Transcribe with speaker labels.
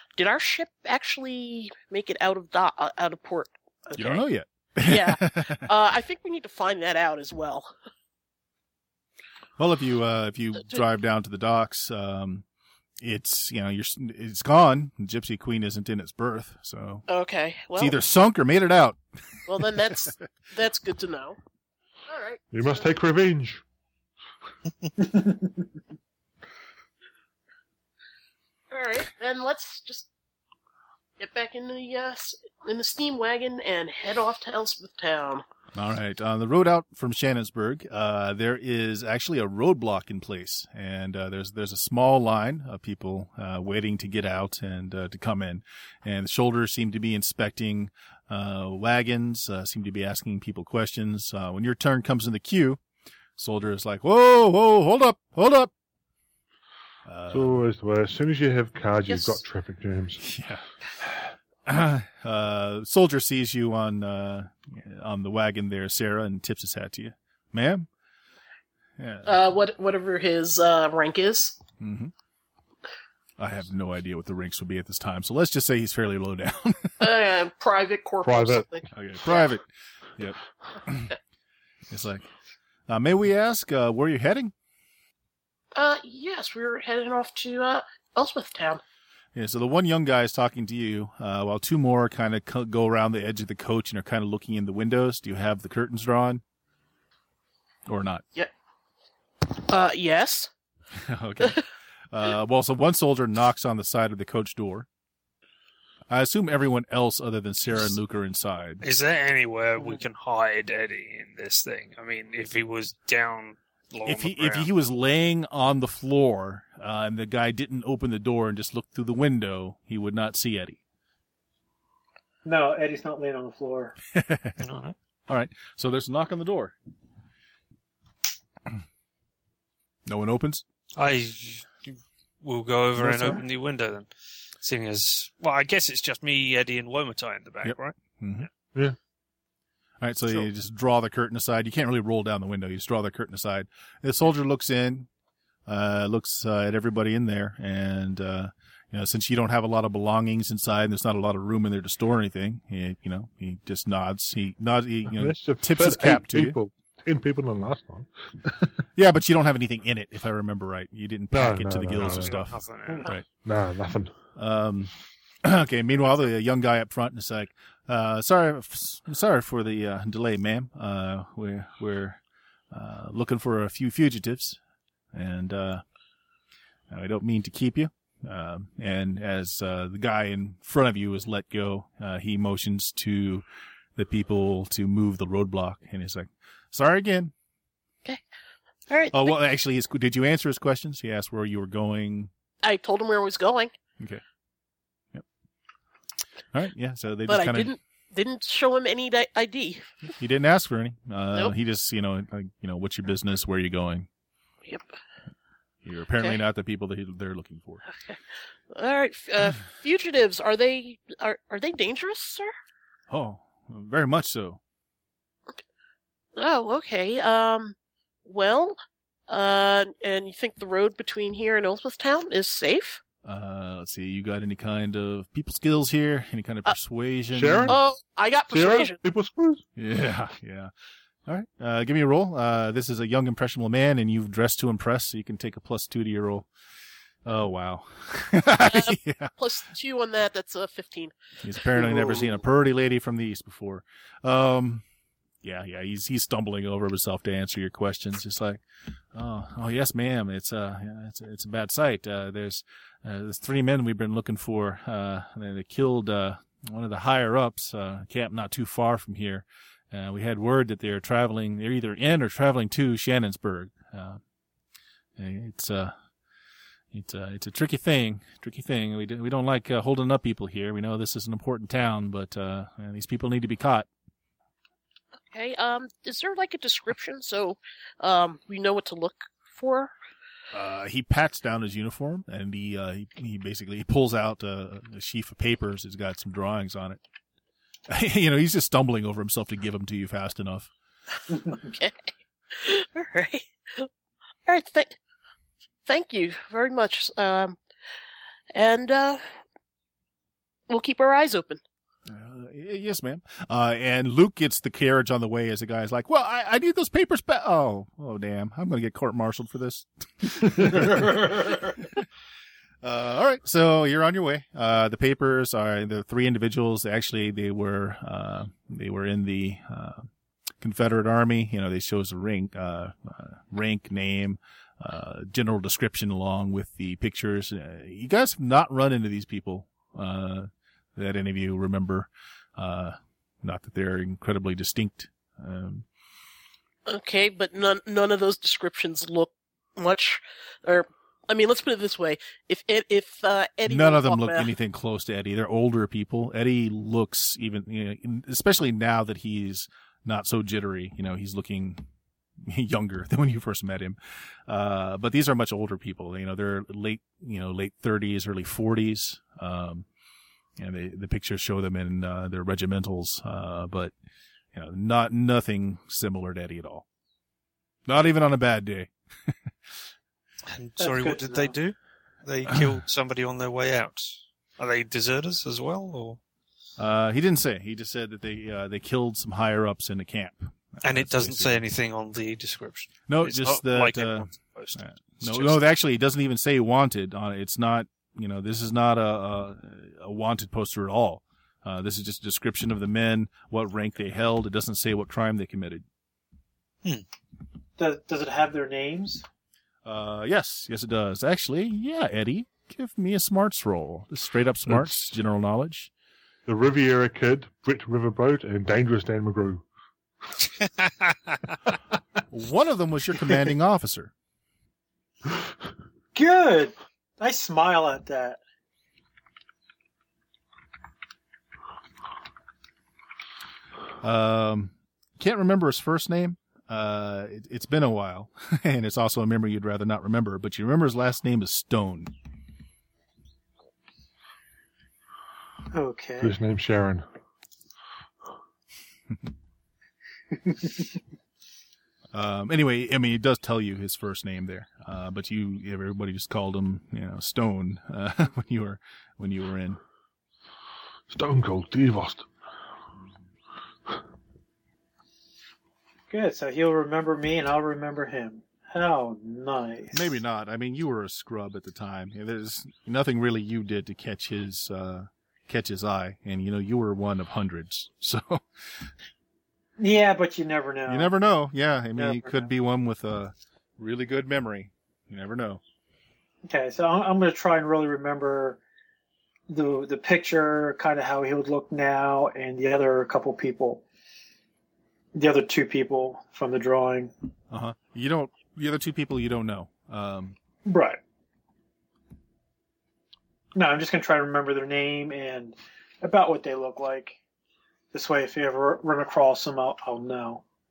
Speaker 1: did our ship actually make it out of do- uh, out of port?
Speaker 2: You don't know yet.
Speaker 1: Yeah. Uh, I think we need to find that out as well.
Speaker 2: Well, if you uh, if you drive down to the docks, um, it's you know you're it's gone. Gypsy Queen isn't in its berth, so
Speaker 1: Okay. Well,
Speaker 2: it's either sunk or made it out.
Speaker 1: well then that's that's good to know. All right.
Speaker 3: You must take revenge.
Speaker 1: All right. Then let's just get back in the uh, in the steam wagon and head off to Elspeth Town.
Speaker 2: All right, on the road out from Shannonsburg, uh, there is actually a roadblock in place, and uh, there's there's a small line of people uh, waiting to get out and uh, to come in, and the shoulders seem to be inspecting uh, wagons, seem to be asking people questions. Uh, when your turn comes in the queue, soldier is like, "Whoa, whoa, hold up, hold up." Uh,
Speaker 3: It's always the way. As soon as you have cars,
Speaker 1: Yes.
Speaker 3: you've got traffic jams.
Speaker 2: Yeah. Uh, soldier sees you on uh, on the wagon there, Sarah, and tips his hat to you, ma'am. Yeah.
Speaker 1: Uh, what whatever his uh, rank is.
Speaker 2: Mm-hmm. I have no idea what the ranks would be at this time, so let's just say he's fairly low down.
Speaker 1: Uh, private corporal
Speaker 3: Private.
Speaker 1: something.
Speaker 2: okay, private. Yep. it's like, uh, may we ask uh, where you're heading?
Speaker 1: Uh, yes, we were heading off to uh, Elspeth Town.
Speaker 2: Yeah, so the one young guy is talking to you, uh, while two more kind of co- go around the edge of the coach and are kind of looking in the windows. Do you have the curtains drawn, or not? Yeah.
Speaker 1: Uh, yes.
Speaker 2: okay. Uh, well, so one soldier knocks on the side of the coach door. I assume everyone else other than Sarah and Luke are inside.
Speaker 4: Is there anywhere we can hide Eddie in this thing? I mean, if he was down along
Speaker 2: If he if he was laying on the floor uh, and the guy didn't open the door and just looked through the window, he would not see Eddie.
Speaker 5: No, Eddie's not laying on the floor.
Speaker 2: All right. So there's a knock on the door. No one opens.
Speaker 4: I will go over
Speaker 5: No,
Speaker 4: and
Speaker 5: sir.
Speaker 4: open the window then. Seeing as, well, I guess it's just me, Eddie, and Wimatai in the back,
Speaker 2: Yep.
Speaker 4: right?
Speaker 2: Mm-hmm. All right. So
Speaker 4: Sure.
Speaker 2: you just draw the curtain aside. You can't really roll down the window. You just draw the curtain aside. The soldier looks in, uh, looks uh, at everybody in there, and uh, you know, since you don't have a lot of belongings inside, and there's not a lot of room in there to store anything. He, you know, he just nods. He nods. He, you know, tips his cap
Speaker 3: eight
Speaker 2: to you.
Speaker 3: people. Ten people in the last one.
Speaker 2: yeah, but you don't have anything in it, if I remember right. You didn't
Speaker 3: No,
Speaker 2: pack it
Speaker 3: no,
Speaker 2: to the
Speaker 3: no,
Speaker 2: gills
Speaker 3: no,
Speaker 2: and
Speaker 3: no.
Speaker 2: stuff.
Speaker 4: Nothing.
Speaker 2: Right.
Speaker 3: Nah, nothing.
Speaker 2: Um, okay. Meanwhile, the young guy up front is like, uh, "Sorry, f- sorry for the uh, delay, ma'am. Uh, we're we're uh, looking for a few fugitives, and uh, I don't mean to keep you." Um, and as uh, the guy in front of you is let go, uh, he motions to the people to move the roadblock, and he's like, "Sorry again." Okay.
Speaker 1: All right.
Speaker 2: Oh well, actually, his, did you answer his questions? He asked where you were going.
Speaker 1: I told him where I was going,
Speaker 2: All right, yeah. So they
Speaker 1: but
Speaker 2: just kind of
Speaker 1: didn't didn't show him any ID.
Speaker 2: He didn't ask for any. Uh,
Speaker 1: Nope.
Speaker 2: He just, you know, like, you know, what's your business? Where are you going?
Speaker 1: Yep.
Speaker 2: You're apparently
Speaker 1: Okay.
Speaker 2: not the people that he, they're looking for. Okay.
Speaker 1: All right. Uh, fugitives are they are are they dangerous, sir?
Speaker 2: Oh, very much so.
Speaker 1: Oh, okay. Um, well, uh, and you think the road between here and Elspeth Town is safe?
Speaker 2: Uh, let's see. You got any kind of people skills here? Any kind of
Speaker 1: Uh,
Speaker 2: persuasion?
Speaker 3: Sharon?
Speaker 1: Oh, I got
Speaker 3: Sarah,
Speaker 1: persuasion.
Speaker 3: people screws.
Speaker 2: Yeah, yeah. All right. Uh, give me a roll. Uh, this is a young, impressionable man, and you've dressed to impress, so you can take a plus two to your roll. Oh wow. yeah.
Speaker 1: Plus two on that. That's a fifteen.
Speaker 2: He's apparently never seen a pretty lady from the east before. Um, yeah, yeah, he's he's stumbling over himself to answer your questions. Just like, oh, oh yes, ma'am. It's uh, it's it's a bad sight. Uh, there's uh, there's three men we've been looking for. Uh, they, they killed uh one of the higher ups. Uh, camp not too far from here. Uh, we had word that they're traveling. They're either in or traveling to Shannonsburg. Uh, it's uh. It's a, it's a tricky thing, tricky thing. We, do, we don't like uh, holding up people here. We know this is an important town, but uh, uh, these people need to be caught.
Speaker 1: Okay. Um, is there like a description so, um, we know what to look for?
Speaker 2: Uh, he pats down his uniform and he uh, he, he basically pulls out uh, a sheaf of papers. It's got some drawings on it. you know, he's just stumbling over himself to give them to you fast enough.
Speaker 1: Okay. All right. All right. Th- thank you very much. Um, and uh, we'll keep our eyes open.
Speaker 2: Yes, ma'am. Uh, and Luke gets the carriage on the way as the guy's like, "Well, I, I need those papers back." Oh, oh, damn! I'm going to get court-martialed for this. Uh, all right, so you're on your way. Uh, the papers are the three individuals. Actually, they were uh, they were in the uh, Confederate Army. You know, they shows a rank, uh, uh, rank, name, uh, general description along with the pictures. Uh, you guys have not run into these people uh, that any of you remember. Uh, not that they're incredibly distinct. Um,
Speaker 1: Okay, but none none of those descriptions look much, or I mean, let's put it this way: if if uh, Eddie,
Speaker 2: None of them look anything close to Eddie. They're older people. Eddie looks even, you know, especially now that he's not so jittery. You know, he's looking younger than when you first met him. Uh, but these are much older people. You know, they're late, you know, late thirties, early forties. Um, and they, the pictures show them in, uh, their regimentals. Uh, but, you know, not, nothing similar to Eddie at all. Not even on a bad day.
Speaker 4: And sorry, what did they do? they killed somebody on their way out. Are they deserters as well, or?
Speaker 2: Uh, he didn't say. He just said that they uh, they killed some higher ups in the camp.
Speaker 4: And it doesn't say anything on the description.
Speaker 2: No,
Speaker 4: It's
Speaker 2: just
Speaker 4: not
Speaker 2: that.
Speaker 4: like
Speaker 2: uh,
Speaker 4: everyone's supposed to.
Speaker 2: uh, no,
Speaker 4: just-
Speaker 2: no. Actually, it doesn't even say wanted on it. It's not. You know, this is not a a, a wanted poster at all. Uh, this is just a description of the men, what rank they held. It doesn't say what crime they committed.
Speaker 5: Does, does it have their names?
Speaker 2: Uh, yes, yes, it does. Actually, yeah, Eddie, give me a smarts roll. Just straight up smarts, general knowledge.
Speaker 3: The Riviera Kid, Brit Riverboat, and Dangerous Dan McGrew.
Speaker 2: One of them was your commanding officer.
Speaker 5: Good. I smile at that.
Speaker 2: Um, can't remember his first name. Uh, it, it's been a while, and it's also a memory you'd rather not remember. But you remember his last name is Stone.
Speaker 5: Okay.
Speaker 3: His name's Sharon.
Speaker 2: Um, anyway, I mean, it does tell you his first name there. Uh, but you, everybody just called him, you know, Stone uh, when you were when you were in.
Speaker 3: Stone Cold Steve Austin.
Speaker 5: Good. So he'll remember me, and I'll remember him. How nice.
Speaker 2: Maybe not. I mean, you were a scrub at the time. There's nothing really you did to catch his uh, catch his eye, and you know you were one of hundreds. So
Speaker 5: Yeah, but you never know.
Speaker 2: you never know. Yeah, I mean,
Speaker 5: Never
Speaker 2: he could
Speaker 5: know.
Speaker 2: be one with a really good memory. You never know.
Speaker 5: Okay, so I'm, I'm going to try and really remember the the picture, kind of how he would look now, and the other couple people, the other two people from the drawing.
Speaker 2: Uh huh. You don't. The other two people you don't know. Um,
Speaker 5: Right. No, I'm just going to try to remember their name and about what they look like. This way, if you ever run across him, I'll, I'll know.